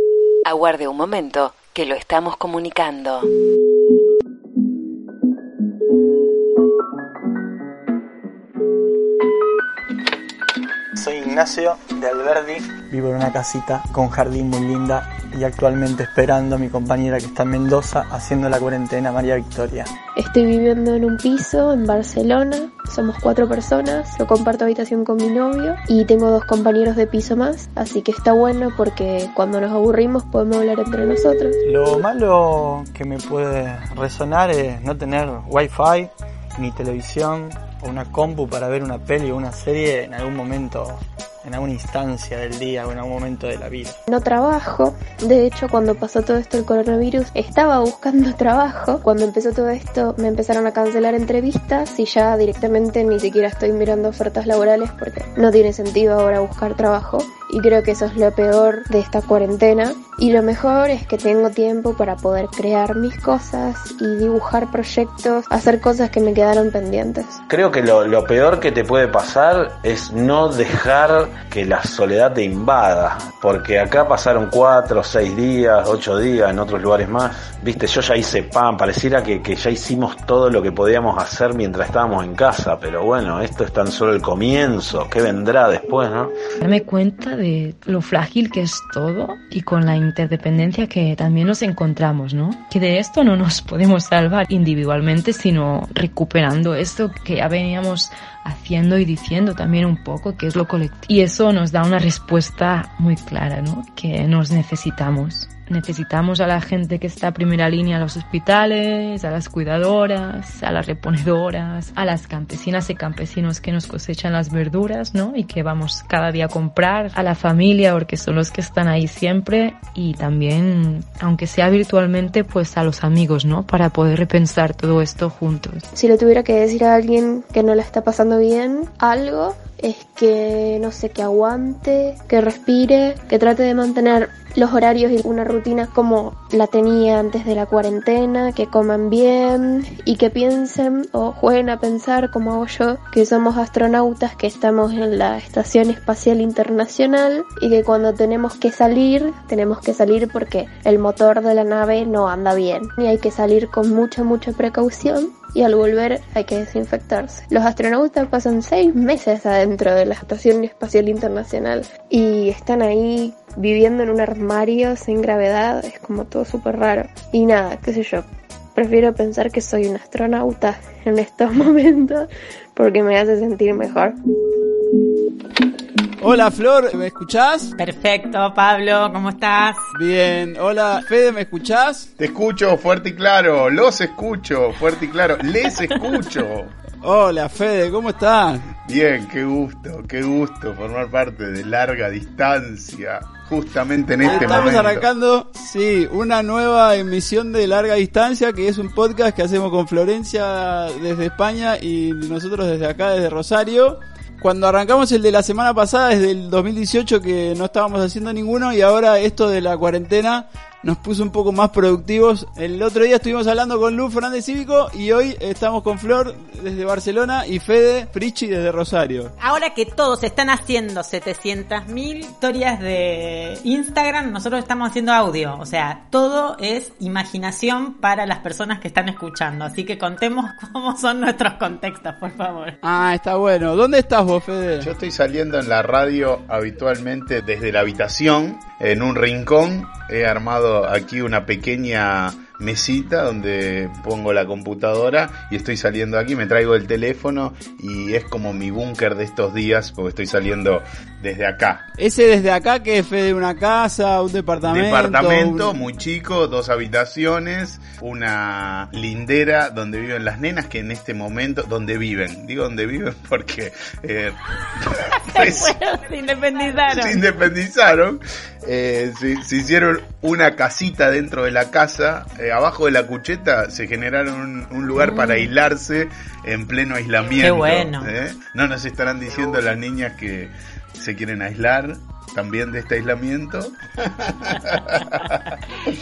Aguarde un momento, que lo estamos comunicando. Soy Ignacio de Alberdi, vivo en una casita con jardín muy linda y actualmente esperando a mi compañera que está en Mendoza haciendo la cuarentena María Victoria. Estoy viviendo en un piso en Barcelona, somos cuatro personas, yo comparto habitación con mi novio y tengo dos compañeros de piso más, así que está bueno porque cuando nos aburrimos podemos hablar entre nosotros. Lo malo que me puede resonar es no tener wifi ni televisión o una compu para ver una peli o una serie en algún momento, en alguna instancia del día o en algún momento de la vida. No trabajo, de hecho cuando pasó todo esto el coronavirus estaba buscando trabajo, cuando empezó todo esto me empezaron a cancelar entrevistas y ya directamente ni siquiera estoy mirando ofertas laborales porque no tiene sentido ahora buscar trabajo y creo que eso es lo peor de esta cuarentena. Y lo mejor es que tengo tiempo para poder crear mis cosas y dibujar proyectos, hacer cosas que me quedaron pendientes. Creo que lo, lo peor que te puede pasar es no dejar que la soledad te invada, porque acá pasaron cuatro, seis días, ocho días, en otros lugares más. Viste, yo ya hice pan, pareciera que, que ya hicimos todo lo que podíamos hacer mientras estábamos en casa, pero bueno, esto es tan solo el comienzo, ¿qué vendrá después, no? Darme cuenta de lo frágil que es todo y con la interdependencia que también nos encontramos, ¿no? Que de esto no nos podemos salvar individualmente, sino recuperando esto que ya veníamos haciendo y diciendo también un poco que es lo colectivo. Y eso nos da una respuesta muy clara, ¿no? Que nos necesitamos. Necesitamos a la gente que está a primera línea a los hospitales, a las cuidadoras, a las reponedoras, a las campesinas y campesinos que nos cosechan las verduras, ¿no? Y que vamos cada día a comprar, a la familia, porque son los que están ahí siempre, y también, aunque sea virtualmente, pues a los amigos, ¿no? Para poder repensar todo esto juntos. Si le tuviera que decir a alguien que no la está pasando bien algo, es que, no sé, que aguante, que respire, que trate de mantener los horarios y una rutina como la tenía antes de la cuarentena, que coman bien y que piensen o jueguen a pensar como hago yo, que somos astronautas que estamos en la Estación Espacial Internacional y que cuando tenemos que salir, tenemos que salir porque el motor de la nave no anda bien y hay que salir con mucha, mucha precaución y al volver hay que desinfectarse. Los astronautas pasan seis meses adentro de la Estación Espacial Internacional y están ahí viviendo en un armario sin gravedad, es como todo súper raro. Y nada, qué sé yo, prefiero pensar que soy un astronauta en estos momentos porque me hace sentir mejor. Hola Flor, ¿me escuchás? Perfecto, Pablo, ¿cómo estás? Bien, hola Fede, ¿me escuchás? Te escucho fuerte y claro, los escucho fuerte y claro, les escucho. Hola Fede, ¿cómo estás? Bien, qué gusto, qué gusto formar parte de larga distancia, justamente en este Estamos momento. arrancando, sí, una nueva emisión de larga distancia que es un podcast que hacemos con Florencia desde España y nosotros desde acá, desde Rosario. Cuando arrancamos el de la semana pasada, desde el 2018 que no estábamos haciendo ninguno y ahora esto de la cuarentena nos puso un poco más productivos. El otro día estuvimos hablando con Luz Fernández Cívico y hoy estamos con Flor desde Barcelona y Fede Frichi desde Rosario. Ahora que todos están haciendo 700.000 historias de Instagram, nosotros estamos haciendo audio. O sea, todo es imaginación para las personas que están escuchando. Así que contemos cómo son nuestros contextos, por favor. Ah, está bueno. ¿Dónde estás vos, Fede? Yo estoy saliendo en la radio habitualmente desde la habitación, en un rincón. He armado aquí una pequeña mesita donde pongo la computadora y estoy saliendo aquí, me traigo el teléfono y es como mi búnker de estos días porque estoy saliendo desde acá. Ese desde acá que es Fede, una casa, un departamento. Departamento un- muy chico, dos habitaciones, una lindera donde viven las nenas que en este momento, donde viven, digo donde viven porque eh, pues, Se independizaron. se independizaron, eh, se, se hicieron una casita dentro de la casa, eh, abajo de la cucheta se generaron un, un lugar para aislarse en pleno aislamiento. Qué bueno. ¿eh? No nos estarán diciendo las niñas que se quieren aislar. también de este aislamiento.